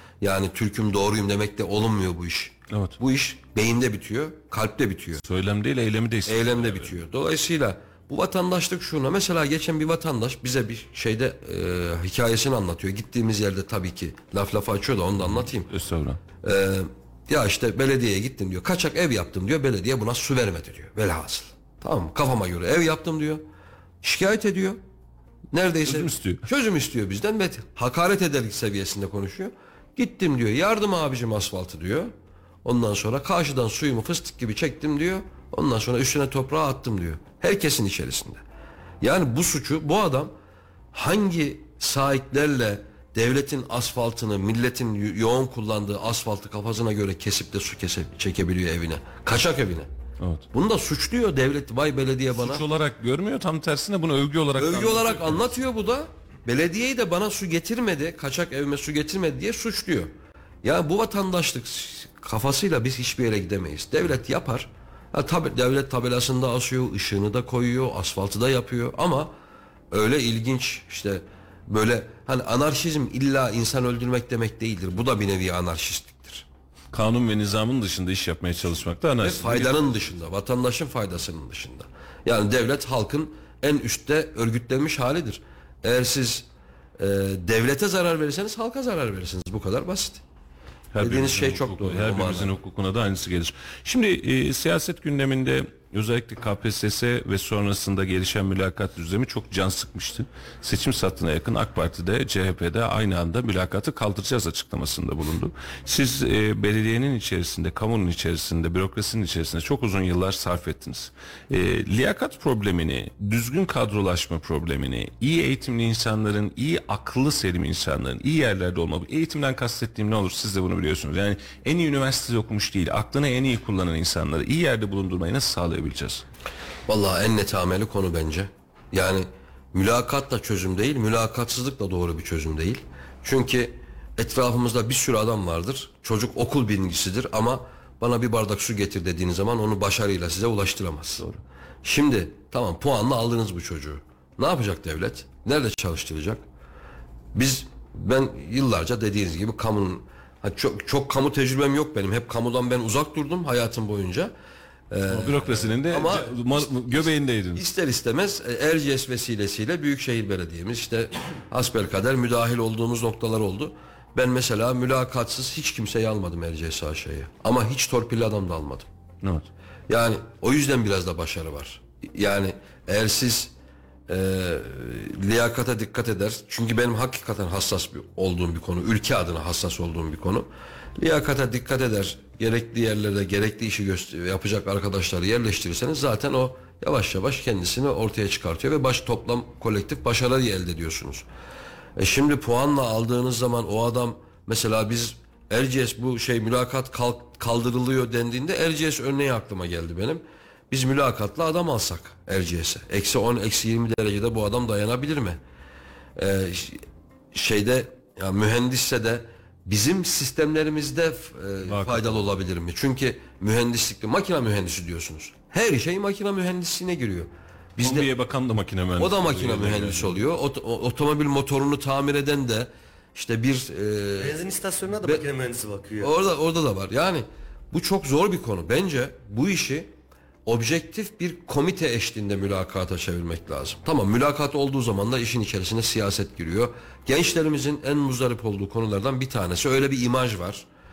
Yani Türk'üm doğruyum demekle olunmuyor bu iş. Evet. Bu iş beyinde bitiyor, kalpte bitiyor. Söylem değil eylemi de. Eylemde bitiyor. Dolayısıyla bu vatandaşlık şuna mesela geçen bir vatandaş bize bir şeyde e, hikayesini anlatıyor. Gittiğimiz yerde tabii ki laf lafa açıyor da onu da anlatayım. Estağfurullah. Ee, ya işte belediyeye gittim diyor. Kaçak ev yaptım diyor. Belediye buna su vermedi diyor. Velhasıl. Tamam mı? Kafama göre ev yaptım diyor. Şikayet ediyor. Neredeyse Çözüm istiyor. Çözüm istiyor bizden ve hakaret ederlik seviyesinde konuşuyor. Gittim diyor. Yardım abicim asfaltı diyor. Ondan sonra karşıdan suyumu fıstık gibi çektim diyor. Ondan sonra üstüne toprağı attım diyor. Herkesin içerisinde. Yani bu suçu bu adam hangi sahiplerle devletin asfaltını, milletin yo- yoğun kullandığı asfaltı kafasına göre kesip de su kesip çekebiliyor evine. Kaçak evine. Evet. Bunu da suçluyor devlet, vay belediye bana. Suç olarak görmüyor tam tersine bunu övgü olarak Övgü anlatıyor. olarak anlatıyor bu da. Belediyeyi de bana su getirmedi, kaçak evime su getirmedi diye suçluyor. Ya bu vatandaşlık kafasıyla biz hiçbir yere gidemeyiz. Devlet yapar. Ha, tabi, devlet tabelasında asıyor, ışığını da koyuyor, asfaltı da yapıyor ama öyle ilginç işte böyle hani anarşizm illa insan öldürmek demek değildir. Bu da bir nevi anarşistliktir. Kanun ve nizamın dışında iş yapmaya çalışmak da Ve anarşist. faydanın dışında, vatandaşın faydasının dışında. Yani devlet halkın en üstte örgütlenmiş halidir. Eğer siz e, devlete zarar verirseniz halka zarar verirsiniz. Bu kadar basit. Dediğiniz şey çok doğru. Her O birimizin manada. hukukuna da aynısı gelir. Şimdi e, siyaset gündeminde özellikle KPSS ve sonrasında gelişen mülakat düzlemi çok can sıkmıştı. Seçim sattığına yakın AK Parti'de CHP'de aynı anda mülakatı kaldıracağız açıklamasında bulundu. Siz e, belediyenin içerisinde, kamunun içerisinde, bürokrasinin içerisinde çok uzun yıllar sarf ettiniz. E, liyakat problemini, düzgün kadrolaşma problemini, iyi eğitimli insanların, iyi akıllı selim insanların, iyi yerlerde olma. Eğitimden kastettiğim ne olur siz de bunu biliyorsunuz. Yani en iyi üniversitede okumuş değil, aklını en iyi kullanan insanları iyi yerde bulundurmayı nasıl sağlayabileceğiz? Vallahi en net ameli konu bence. Yani mülakat da çözüm değil, mülakatsızlık da doğru bir çözüm değil. Çünkü etrafımızda bir sürü adam vardır. Çocuk okul birincisidir ama bana bir bardak su getir dediğiniz zaman onu başarıyla size ulaştıramaz. Doğru. Şimdi tamam puanla aldınız bu çocuğu. Ne yapacak devlet? Nerede çalıştıracak? Biz ben yıllarca dediğiniz gibi kamunun çok çok kamu tecrübem yok benim. Hep kamudan ben uzak durdum hayatım boyunca. Bürokrasinin de ama- ma- göbeğindeydiniz. İster istemez e, Erciyes vesilesiyle Büyükşehir Belediye'miz işte hasbelkader müdahil olduğumuz noktalar oldu. Ben mesela mülakatsız hiç kimseyi almadım Erciyes AŞ'ye. Ama hiç torpilli adam da almadım. Evet. Yani o yüzden biraz da başarı var. Yani eğer siz e, liyakata dikkat eder. Çünkü benim hakikaten hassas bir, olduğum bir konu. Ülke adına hassas olduğum bir konu. Liyakata dikkat eder. Gerekli yerlerde gerekli işi yapacak arkadaşları yerleştirirseniz zaten o yavaş yavaş kendisini ortaya çıkartıyor ve baş toplam kolektif başarıyı elde ediyorsunuz. E şimdi puanla aldığınız zaman o adam mesela biz Erciyes bu şey mülakat kalk- kaldırılıyor dendiğinde Erciyes örneği aklıma geldi benim. Biz mülakatla adam alsak Erciyes'e. Eksi 10, eksi 20 derecede bu adam dayanabilir mi? Ee, şeyde ya mühendisse de bizim sistemlerimizde e, faydalı olabilir mi? Çünkü mühendislikte makine mühendisi diyorsunuz. Her şey makine mühendisliğine giriyor. Bizde Kombiye bakan da makine mühendisi. o da makine oluyor. mühendisi oluyor. Ot- o- otomobil motorunu tamir eden de işte bir e, Benzin istasyonuna da Ve- makine mühendisi bakıyor. orada orada da var. Yani bu çok zor bir konu. Bence bu işi objektif bir komite eşliğinde mülakata çevirmek lazım. Tamam mülakat olduğu zaman da işin içerisine siyaset giriyor. Gençlerimizin en muzdarip olduğu konulardan bir tanesi öyle bir imaj var.